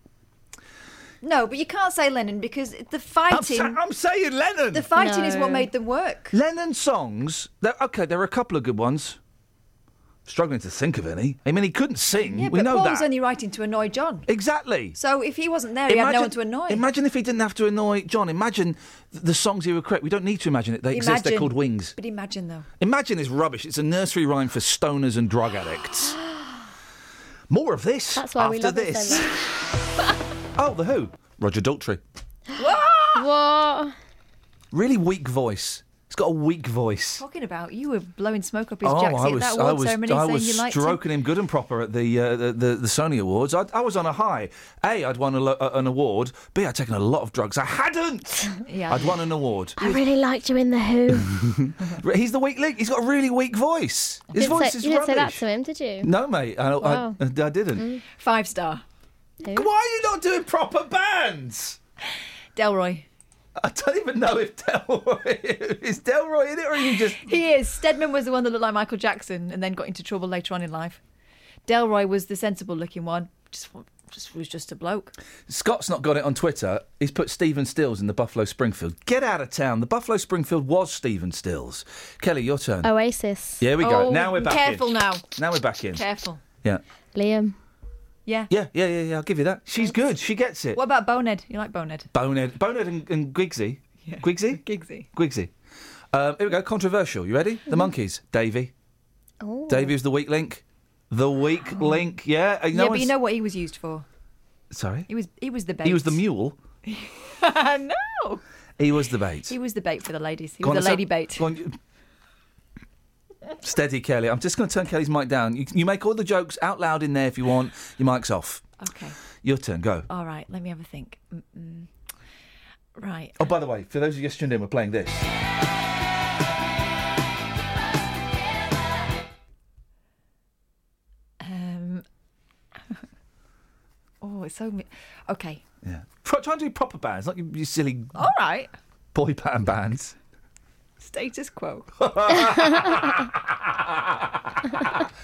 No, but you can't say Lennon because the I'm, sa- fighting. I'm saying Lennon. the fighting is what No. made them work. Lennon songs, they're- okay, there are a couple of good ones. Struggling to think of any. I mean, he couldn't sing. Yeah, we but know Paul that. was only writing to annoy John. Exactly. So if he wasn't there, he had no one to annoy. Imagine if he didn't have to annoy John. Imagine th- the songs he would create. We don't need to imagine it. They exist. They're Imagine. called Wings. But imagine though. Imagine this rubbish. It's a nursery rhyme for stoners and drug addicts. More of this That's why after we love it this. so oh, the Who? Roger Daltrey. Ah. What? Really weak voice. He's got a weak voice. Talking about you were blowing smoke up his oh, jacket I was, at that I award was, ceremony, I saying was you liked stroking him good and proper at the uh, the, the, the Sony Awards. I, I was on a high. A, I'd won a, lo- uh, an award. B, I'd taken a lot of drugs. I hadn't. Yeah. I'd won an award. I really liked you in the Who. He's the weak link. He's got a really weak voice. His didn't voice say, is you didn't rubbish. say that to him, did you? No, mate. I, Wow. I, I didn't. him. Five star, Why are you not doing proper bands? Delroy. I don't even know if Delroy is Delroy in it, or is he just He is. Stedman was the one that looked like Michael Jackson and then got into trouble later on in life. Delroy was the sensible looking one. Just, just was just a bloke. Scott's not got it on Twitter. He's put Stephen Stills in the Buffalo Springfield. Get out of town. The Buffalo Springfield was Stephen Stills. Kelly, your turn. Oasis. Yeah, we go. Oh, now we're back Careful in. now. Now we're back in. Careful. Yeah. Liam. Yeah. Yeah, yeah, yeah, yeah. I'll give you that. She's good. She gets it. What about Bonehead? You like Bonehead? Bonehead. Bonehead and, and Gwigsy. Yeah. Gwigsy? Gigsy. Gwigsy. Um, here we go. Controversial. You ready? Mm-hmm. The monkeys. Davy. Oh. Davy was the weak link. The weak link. Yeah. uh, no yeah, but you one's- know what he was used for? Sorry. He was he was the bait. He was the mule. no. He was the bait. He was the bait for the ladies. He Go on, was the let's lady have- bait. go on, you- Steady, Kelly. I'm just going to turn Kelly's mic down. You, you make all the jokes out loud in there if you want. Your mic's off. Okay. Your turn. Go. All right. Let me have a think. Mm-mm. Right. Oh, by the way, for those who just tuned in, we're playing this. Um. oh, it's so. mi- Okay. Yeah. Try, try and do proper bands, not you, you silly All right. boy band bands. Status quo. 50